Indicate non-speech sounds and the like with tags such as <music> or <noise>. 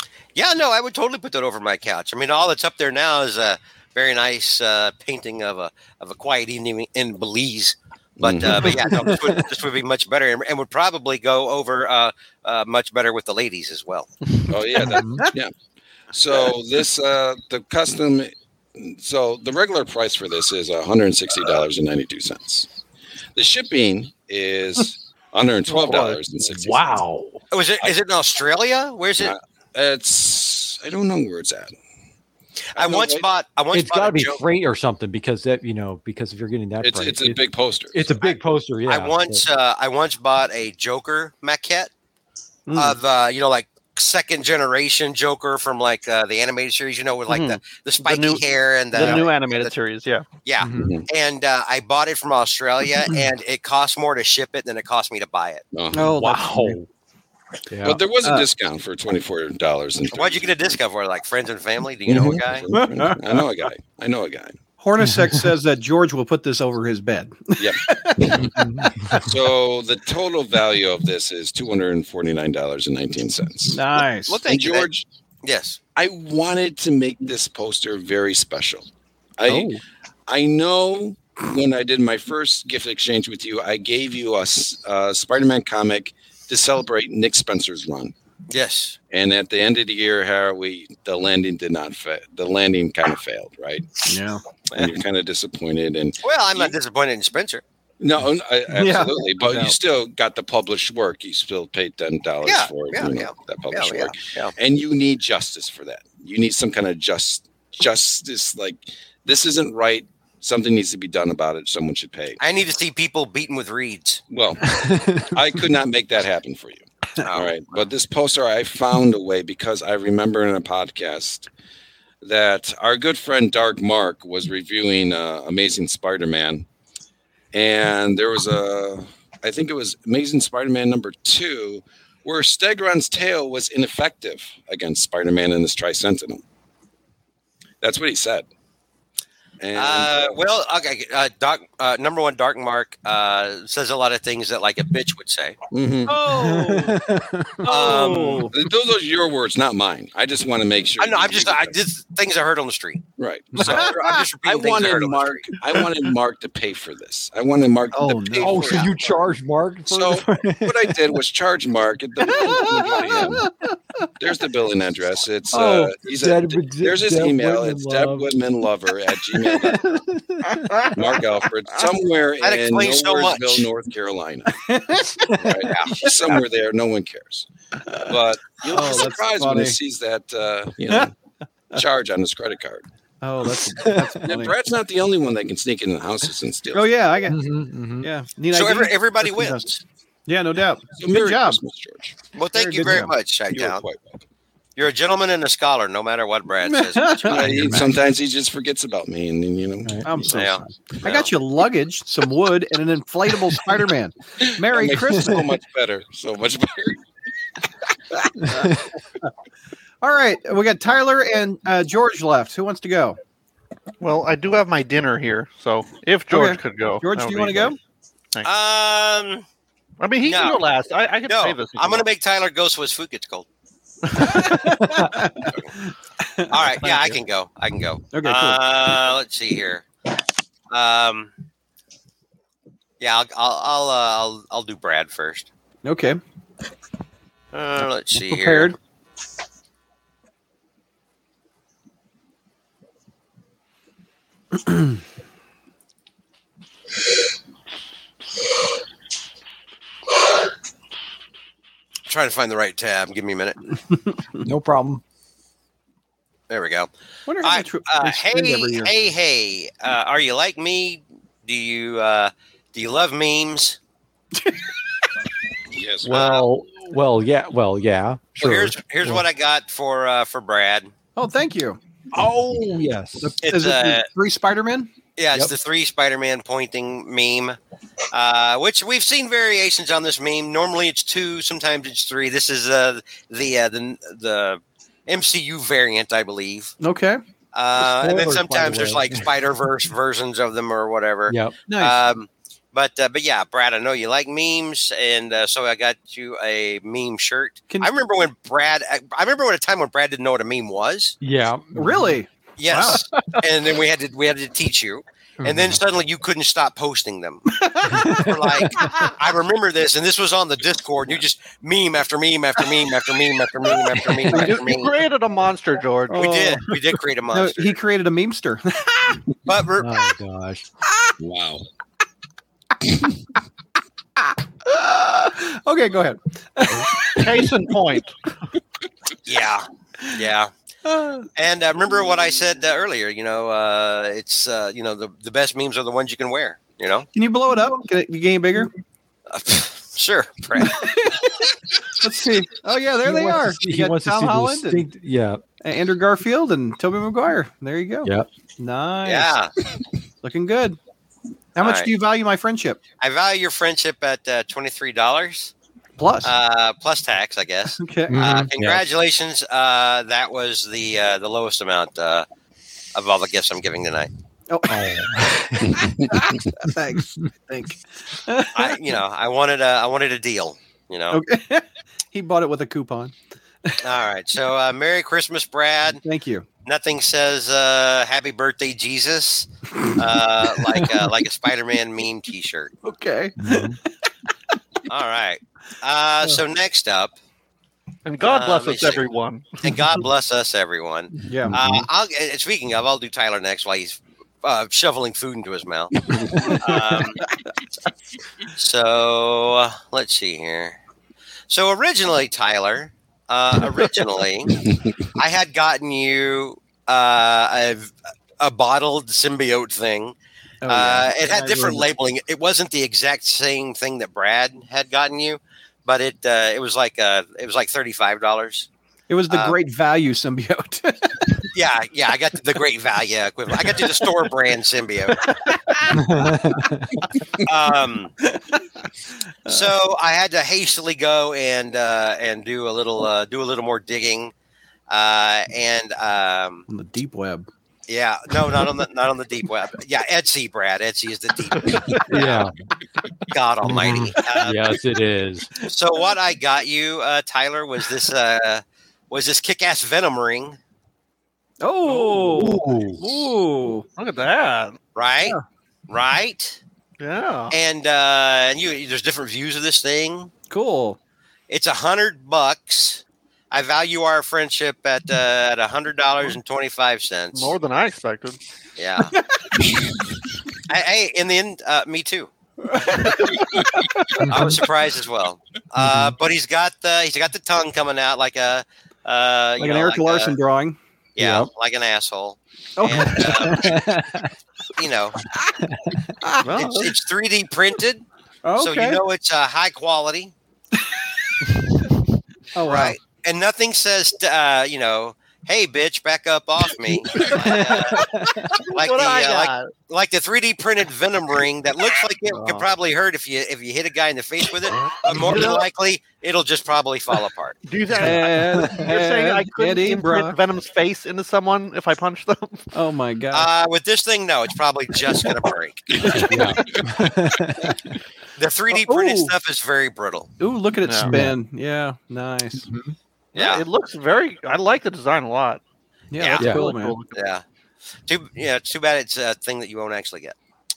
Yeah. No, I would totally put that over my couch. I mean, all that's up there now is a very nice uh, painting of a of a quiet evening in Belize. But uh, but yeah, no, this, would, this would be much better, and, and would probably go over uh, uh, much better with the ladies as well. Oh yeah, that, yeah. So this uh the custom so the regular price for this is $160.92. The shipping is under twelve dollars and sixty. Wow. Oh, is it is it in Australia? Where's it? Uh, It's I don't know where it's at. I no, once wait. bought. I once it's bought got to a be joke. freight or something because that you know because if you're getting that It's price, it's a big poster. it's a big poster. Yeah. I once uh, I once bought a Joker maquette Mm. of uh, you know like second generation Joker from like uh, the animated series. You know with like the the spiky new- hair and the, the new animated series, yeah. yeah. mm-hmm. Mhm. And uh, I bought it from Australia, and it cost more to ship it than it cost me to buy it. Uh-huh. Oh, that's wow. weird. Yeah. But there was a Uh, discount for twenty four dollars. Why'd you get a discount for? Like friends and family? Do you Mm-hmm. know a guy? <laughs> I know a guy. I know a guy. Hornacek says that George will put this over his bed. Mm-hmm. So the total value of this is two hundred and forty nine dollars and nineteen cents. Nice. Well, And thank you. That- George, yes. I wanted to make this poster very special. I Oh. I know when I did my first gift exchange with you, I gave you a s- uh, Spider Man comic to celebrate Nick Spencer's run. Yes. And at the end of the year, how we the landing did not fa- the landing kind of failed, right? yeah. And you're kind of disappointed. And Well, I'm not disappointed in Spencer. no, n- I- Yeah. absolutely, but No. you still got the published work. You still paid ten dollars Yeah, for yeah, you know, yeah. that Yeah, published yeah, work, yeah. and you need justice for that. You need some kind of just justice. Like this isn't right. Something needs to be done about it. Someone should pay. I need to see people beaten with reeds. Well, I could not make that happen for you. All right. But this poster, I found a way because I remember in a podcast that our good friend Dark Mark was reviewing uh, Amazing Spider Man. And there was a, I think it was Amazing Spider Man number two, where Stegron's tail was ineffective against Spider Man and his Trisentinel. That's what he said. And Uh, well, okay. Uh, Doc, uh, number one, Dark Mark uh, says a lot of things that like a bitch would say. Mhm. Oh, Oh. those are your words, not mine. I just want to make sure. I know. you I'm just, get I that. just things I heard on the street. Right. <laughs> So I'm just Ah, <laughs> I repeating things I wanted heard on the Mark. street. I wanted Mark to pay for this. I wanted Mark Oh, to pay no. oh, for so it. you charge Mark? For So <laughs> <laughs> what I did was charge Mark. At the There's the billing address. It's uh, Oh, he's a, Deb- there's his Deb email. Whitman it's love. Deb Whitman Lover at gmail. <laughs> Mark Alfred, somewhere That in explains so much. Nowheresville, <laughs> North Carolina. Right. He's somewhere there. No one cares. But you'll Oh, be that's surprised when funny. he sees that uh, you know charge on his credit card. Oh, that's, <laughs> that's And funny. Brad's not the only one that can sneak into houses and steal. Oh yeah, I got Mhm, mhm. yeah. Need So ID? every, everybody That's fantastic. wins. Yeah, no doubt. <laughs> So Good Merry job. Christmas, George. Well, thank Very you good very job. much, You're Shakedown. quite welcome. You're a gentleman and a scholar, no matter what <laughs> Brad says. about you. Uh, he- sometimes he just forgets about me, and then you know. Right. I'm so Yeah. sorry. I got you luggage, some wood, and an inflatable Spider-Man. Merry That makes it Christmas. So much better. So much <laughs> better. All right, we got Tyler and uh, George left. Who wants to go? <laughs> well, I do have my dinner here, so if George Okay. could go, George, that do you would want to be go? great. Um, I mean, he can No. go last. I, I can no, save this. if I'm you gonna want. make Tyler go so his food gets <laughs> cold. All right, yeah, I can go. I can go. Okay, cool. Uh, let's see here. Um, yeah, I'll I'll I'll, uh, I'll, I'll do Brad first. okay, Uh, let's see prepared. here. I'm <clears throat> trying to find the right tab. Give me a minute. No problem. There we go. Wonder how I, much we uh, spend every hey, year. hey, hey! Uh, are you like me? Do you uh, do you love memes? Yes. Well, well, yeah, well, yeah. Sure. Well, here's here's what I got for uh, for Brad. Oh, thank you. oh yes. It's, Is it uh, the three Spider-Man? Yeah, it's Yep. the three Spider-Man pointing meme, uh, which we've seen variations on this meme. Normally, it's two, sometimes it's three. This is uh, the uh, the the MCU variant, I believe, Okay, uh, and then Spoilers, by sometimes the there's way. like Spider Verse versions of them or whatever. Yep. nice. Um, but uh, but yeah, Brad, I know you like memes, and uh, so I got you a meme shirt. Can- I remember when Brad. I, I remember when a time when Brad didn't know what a meme was. Yeah. really? Yes, and then we had to we had to teach you and Mm-hmm. then suddenly you couldn't stop posting them. You're like I remember this, and this was on the Discord. And you just meme after meme after meme after meme after meme after meme You- after you <laughs> meme. created a monster, George. We did, we did create a Oh. No, <laughs> monster. he created a memester. But re- <laughs> Oh gosh. Wow. <laughs> okay, go ahead. <laughs> Case in point. yeah, yeah. And uh, remember what I said uh, earlier. You know, uh, it's uh, you know the the best memes are the ones you can wear. You know, <laughs> Can you blow it up? Can it get any bigger? sure. Brad. Let's see. Oh yeah, there He they wants to are. see- You he got wants to Tom see the Holland and distinct- yeah, and Andrew Garfield and Toby Maguire. There you go. Yep. Nice. yeah, Looking good. How much All right. do you value my friendship? I value your friendship at uh, twenty three dollars Plus. uh, plus tax, I guess. okay. Uh, Mhm. congratulations. Uh, that was the uh, the lowest amount uh, of all the gifts I'm giving tonight. Yeah. Oh. <laughs> Thanks. I think. I, you know, I wanted a I wanted a deal. You know. Okay. <laughs> he bought it with a coupon. All right. So uh, Merry Christmas, Brad. Thank you. Nothing says uh, Happy Birthday, Jesus, uh, like uh, like a Spider Man meme T-shirt. Okay. Mm-hmm. All right. Uh, so next up, And God Uh, bless let me us, see. everyone. and God bless us, everyone. Yeah. Uh, I'll, and speaking of, I'll do Tyler next while he's uh, shoveling food into his mouth. um, so uh, let's see here. So originally, Tyler, uh, originally, I had gotten you uh, a, a bottled symbiote thing. Oh, uh, yeah. it had I different ruined labeling. It wasn't the exact same thing that Brad had gotten you, but it uh, it was like uh, it was like thirty five dollars. it. It was the uh, great value symbiote. <laughs> Yeah, yeah, I got the great value equivalent. I got you the store brand symbiote. <laughs> Um, so I had to hastily go and uh, and do a little uh, do a little more digging, uh, and um, on the deep web. yeah, no, not on the not on the deep web. Yeah, Etsy, Brad. Etsy is the deep. <laughs> yeah. God Almighty. Uh, Yes, it is. So what I got you, uh, Tyler, was this uh, was this kick-ass Venom ring, Oh. Ooh. Look at that. right? Right. Yeah. And uh, and you, there's different views of this thing. Cool. It's a hundred bucks. I value our friendship at uh, at a hundred dollars and twenty five cents. More than I expected. <laughs> Yeah. I, hey, in the end, uh, me too. I was surprised as well. Uh, Mm-hmm. but he's got the he's got the tongue coming out like a uh, you Like an know, Eric like a- Larson drawing. yeah, Yep. like an asshole. Oh. <laughs> And, uh, you know, Well, it's, it's 3D printed, Okay. so you know it's uh, high quality. oh, wow. Right. And nothing says, uh, you know, hey, bitch, back up off <laughs> me. like, uh, like the, what I uh, like, got. like the 3D printed Venom ring that looks like it could Oh. probably hurt if you if you hit a guy in the face with it, but more than likely it'll just probably fall apart. Do you think And- <laughs> you're saying I and couldn't Eddie imprint Brock. Venom's face into someone if I punched them? <laughs> Oh, my God. Uh, with this thing, no, it's probably just gonna break. Yeah. The 3D printed Oh. Ooh. stuff is very brittle. Ooh, look at it No. spin. Yeah, nice. Mm-hmm. Yeah. It looks very. I like the design a lot. Yeah, Yeah. that's Yeah. cool, Really man. cool. Yeah. Too yeah, too bad it's a thing that you won't actually get.